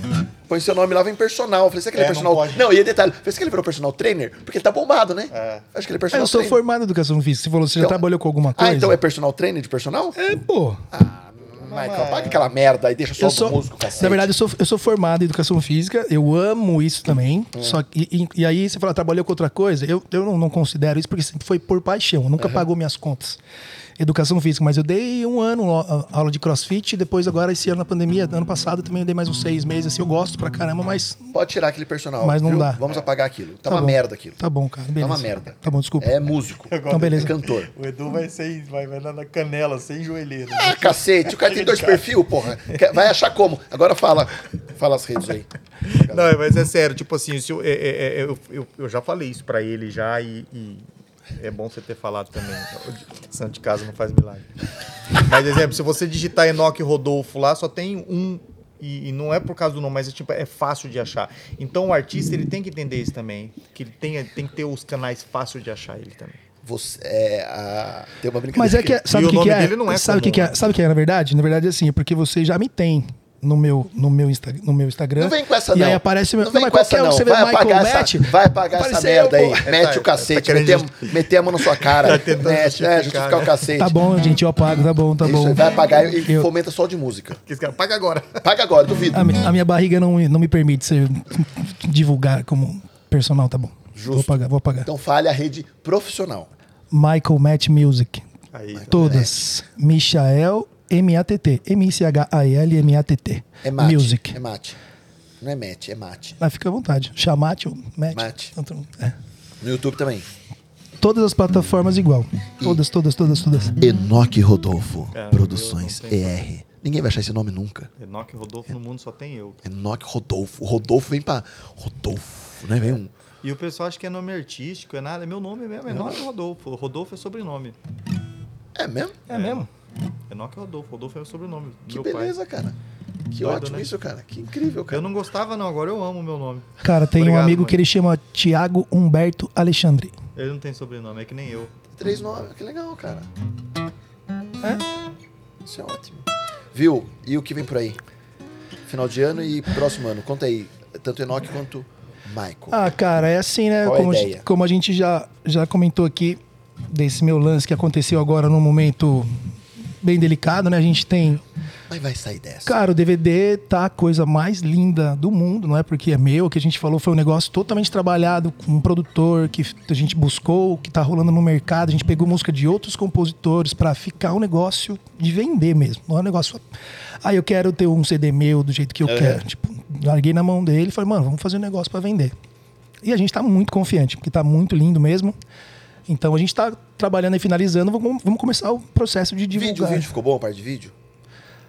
Põe seu nome lá, vem personal. Eu falei, será que ele é, É, não personal? pode. Não, e detalhe, falei, será que ele virou personal trainer? Porque ele tá bombado, né? É. Acho que ele é Ah, personal eu sou trainer. formado em educação física. Você falou, você já Então- trabalhou com alguma coisa? Ah, então é personal trainer de personal? É, pô. Ah, Michael, apaga aquela merda aí, deixa só Eu o sou, músico, cacete. na verdade, eu sou, eu sou formado em educação física, eu amo isso também. É. Só que, e, e aí você fala, trabalhou com outra coisa, eu, eu não, não considero isso porque sempre foi por paixão, nunca pagou minhas contas. Educação física, mas eu dei um ano aula de crossfit, e depois agora esse ano na pandemia, ano passado também eu dei mais uns seis meses, assim, eu gosto pra caramba, mas Pode tirar aquele personal. Mas não viu? dá. Vamos apagar aquilo. Tá, Tá uma bom. merda aquilo. tá bom, cara, beleza. uma merda. Tá bom, desculpa. É músico. Então, beleza. É cantor. O Edu vai ser, vai, vai na canela, sem joelheira. Ah, cacete, o cara tem dois perfil, porra. Vai achar como? Agora fala. Fala as redes aí. Não, mas é sério, tipo assim, eu, é- é- é- eu, eu, eu já falei isso pra ele já e, e é bom você ter falado também. Santo de casa não faz milagre. Mas, exemplo, se você digitar Enoque Rodolfo lá, só tem um. E, e não é por causa do nome, mas é, tipo, é fácil de achar. Então o artista ele tem que entender isso também. Que ele tem, tem que ter os canais fáceis de achar ele também. Você, é, a... Tem uma brincadeira. Mas é que, é- sabe o que, que é? dele não é sabe o que, que é? né? Sabe o que é, na verdade? Na verdade, assim, é porque você já me tem no meu, no meu, Insta, no meu Instagram. Não vem com essa, E não. aí aparece meu. Não vem mas com essa, qualquer um não. você Vai apagar, essa, vai apagar essa apareceu, merda aí. Mete tá- o cacete. tá meter, meter a mão na sua cara. Tá Mete, é, justificar, justificar né? o cacete. Tá bom, gente, eu apago, tá bom, tá Isso bom. vai apagar e Eu- fomenta só de música. Paga agora. Paga agora, duvido. a, a minha barriga não, me- não me permite ser, divulgar como personal, tá bom. Justo. Vou apagar, vou apagar. Então fale a rede profissional. Michael Matt Music. Aí, tá. Todas. Michael M-A-T-T. M-I-C-H-A-L M-A-T-T. É mate. Music. É mate. Não é mate, é mate. Ah, fica à vontade. Chamate ou Matt. Mate. Tanto- é. No YouTube também. Todas as plataformas igual. Todas, todas, todas, todas. Enoque Rodolfo, É, Produções eu não tenho ER. Ninguém vai achar esse nome nunca. Enoque Rodolfo no mundo só tem eu. Enoque Rodolfo. O Rodolfo vem pra. Rodolfo, né? Vem um. E o pessoal acha que é nome artístico, é nada. É meu nome mesmo, Enoque Rodolfo. Rodolfo é sobrenome. É mesmo? É mesmo? Enoque Rodolfo. Rodolfo é o sobrenome. do Que meu beleza, cara. Que Doido, ótimo né? isso, cara. Que incrível, pai. cara. Eu não gostava, não. Agora eu amo o meu nome. Cara, tem um Obrigado, amigo mãe. que ele chama Tiago Humberto Alexandre. Ele não tem sobrenome, é que nem eu. Três nomes. Que legal, cara. É? Isso é ótimo. Viu? E o que vem por aí? Final de ano e próximo ano. Conta aí. Tanto Enoque quanto Michael. Ah, cara, é assim, né? Qual como, a ideia? gente- como a gente já, já comentou aqui, desse meu lance que aconteceu agora num momento bem delicado, né? A gente tem Mas vai sair dessa. Cara, o DVD tá a coisa mais linda do mundo, não é porque é meu, o que a gente falou foi um negócio totalmente trabalhado com um produtor que a gente buscou, que tá rolando no mercado, a gente pegou música de outros compositores pra ficar um negócio de vender mesmo, não é um negócio. Ah, eu quero ter um CD meu do jeito que eu quero. Tipo, larguei na mão dele e falei, mano, vamos fazer um negócio pra vender. E a gente tá muito confiante, porque tá muito lindo mesmo. Então a gente tá trabalhando e finalizando, vamos, vamos começar o processo de divulgar. Vídeo, o vídeo ficou bom, a parte de vídeo?